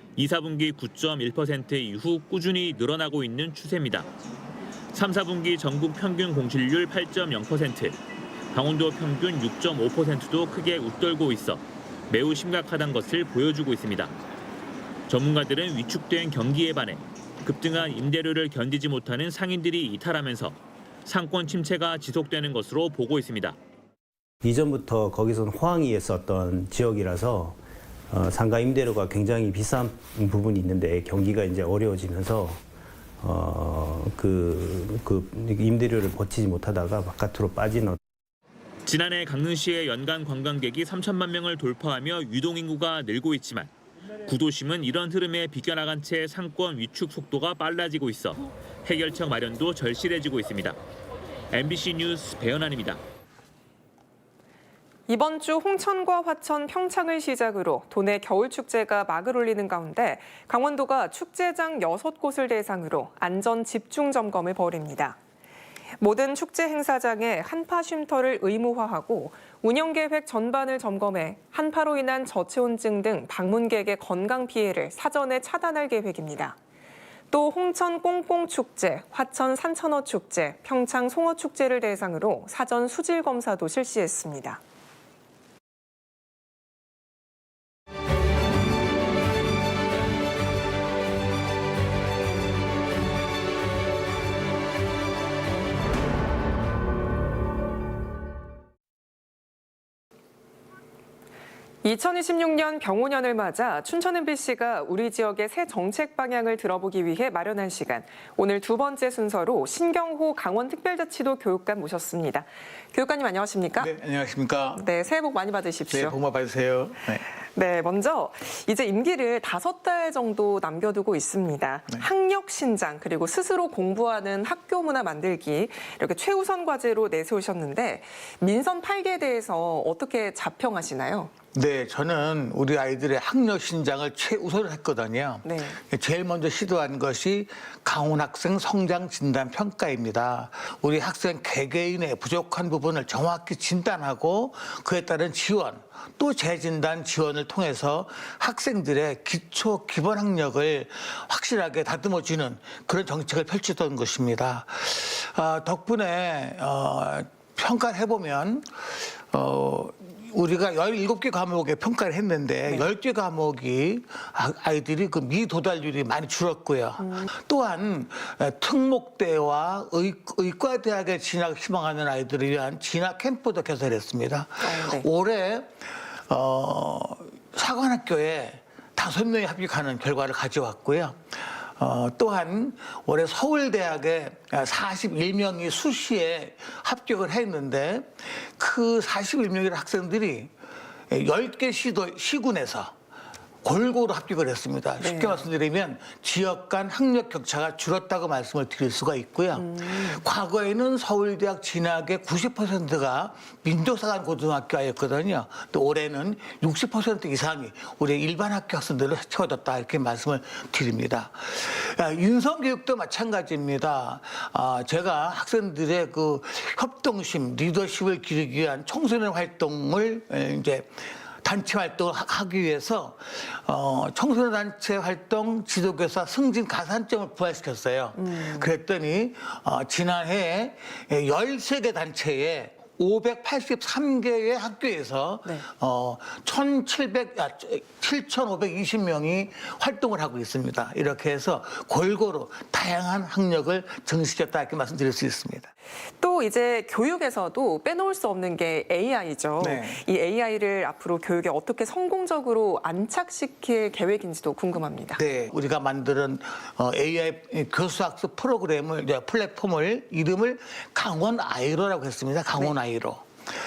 2, 4분기 9.1% 이후 꾸준히 늘어나고 있는 추세입니다. 3, 4분기 전국 평균 공실률 8.0%, 강원도 평균 6.5%도 크게 웃돌고 있어 매우 심각하다는 것을 보여주고 있습니다. 전문가들은 위축된 경기에 반해 급등한 임대료를 견디지 못하는 상인들이 이탈하면서 상권 침체가 지속되는 것으로 보고 있습니다. 이전부터 거기서는 호황이었었던 지역이라서 어, 상가 임대료가 굉장히 비싼 부분이 있는데 경기가 이제 어려워지면서 어, 그, 그 임대료를 버티지 못하다가 바깥으로 빠지는 지난해 강릉시의 연간 관광객이 3천만 명을 돌파하며 유동 인구가 늘고 있지만 구도심은 이런 흐름에 비껴나간 채 상권 위축 속도가 빨라지고 있어 해결책 마련도 절실해지고 있습니다. MBC 뉴스 배현환입니다. 이번 주 홍천과 화천, 평창을 시작으로 도내 겨울 축제가 막을 올리는 가운데 강원도가 축제장 6곳을 대상으로 안전 집중 점검을 벌입니다. 모든 축제 행사장에 한파 쉼터를 의무화하고 운영 계획 전반을 점검해 한파로 인한 저체온증 등 방문객의 건강 피해를 사전에 차단할 계획입니다. 또 홍천 꽁꽁 축제, 화천 산천어 축제, 평창 송어 축제를 대상으로 사전 수질 검사도 실시했습니다. (2026년) 병오년을 맞아 춘천 MBC가 우리 지역의 새 정책 방향을 들어보기 위해 마련한 시간 오늘 두 번째 순서로 신경호 강원특별자치도 교육감 모셨습니다 교육관님 안녕하십니까 네, 안녕하십니까. 네 새해 복 많이 받으십시오 네, 복 많이 받으세요. 네. 네, 먼저 이제 임기를 다섯 달 정도 남겨두고 있습니다. 네. 학력 신장 그리고 스스로 공부하는 학교 문화 만들기 이렇게 최우선 과제로 내세우셨는데 민선 8개에 대해서 어떻게 자평하시나요? 네, 저는 우리 아이들의 학력 신장을 최우선을 했거든요. 네. 제일 먼저 시도한 것이 강원 학생 성장 진단 평가입니다. 우리 학생 개개인의 부족한 부분을 정확히 진단하고 그에 따른 지원, 또 재진단 지원을 통해서 학생들의 기초 기본 학력을 확실하게 다듬어주는 그런 정책을 펼치던 것입니다. 아, 덕분에 어, 평가를 해보면 어, 우리가 17개 과목에 평가를 했는데 10개 과목이 아- 아이들이 그 미도달률이 많이 줄었고요. 또한 에, 특목대와 의, 의과대학에 진학 희망하는 아이들을 위한 진학 캠프도 개설했습니다. 네. 올해 어, 사관학교에 다섯 명이 합격하는 결과를 가져왔고요. 어, 또한 올해 서울대학에 41명이 수시에 합격을 했는데 그 41명의 학생들이 10개 시도, 시군에서 골고루 합격을 했습니다. 쉽게 네. 말씀드리면 지역 간 학력 격차가 줄었다고 말씀을 드릴 수가 있고요. 과거에는 서울대학 진학의 90%가 민족사관 고등학교였거든요. 또 올해는 60% 이상이 우리 일반 학교 학생들을 채워졌다 이렇게 말씀을 드립니다. 아, 인성교육도 마찬가지입니다. 아, 제가 학생들의 그 협동심, 리더십을 기르기 위한 청소년 활동을 에, 이제 단체 활동을 하- 하기 위해서 어, 청소년 단체 활동 지도교사 승진 가산점을 부활시켰어요. 그랬더니 어, 지난해 13개 단체에 583개의 학교에서 네. 어, 1,700, 아, 7,520명이 활동을 하고 있습니다. 이렇게 해서 골고루 다양한 학력을 증식했다 이렇게 말씀드릴 수 있습니다. 또 이제 교육에서도 빼놓을 수 없는 게 AI죠. 네. 이 AI를 앞으로 교육에 어떻게 성공적으로 안착시킬 계획인지도 궁금합니다. 네, 우리가 만드는 어, AI 교수학습 프로그램을 플랫폼을 이름을 강원 아이로라고 했습니다. 강원 아 이로.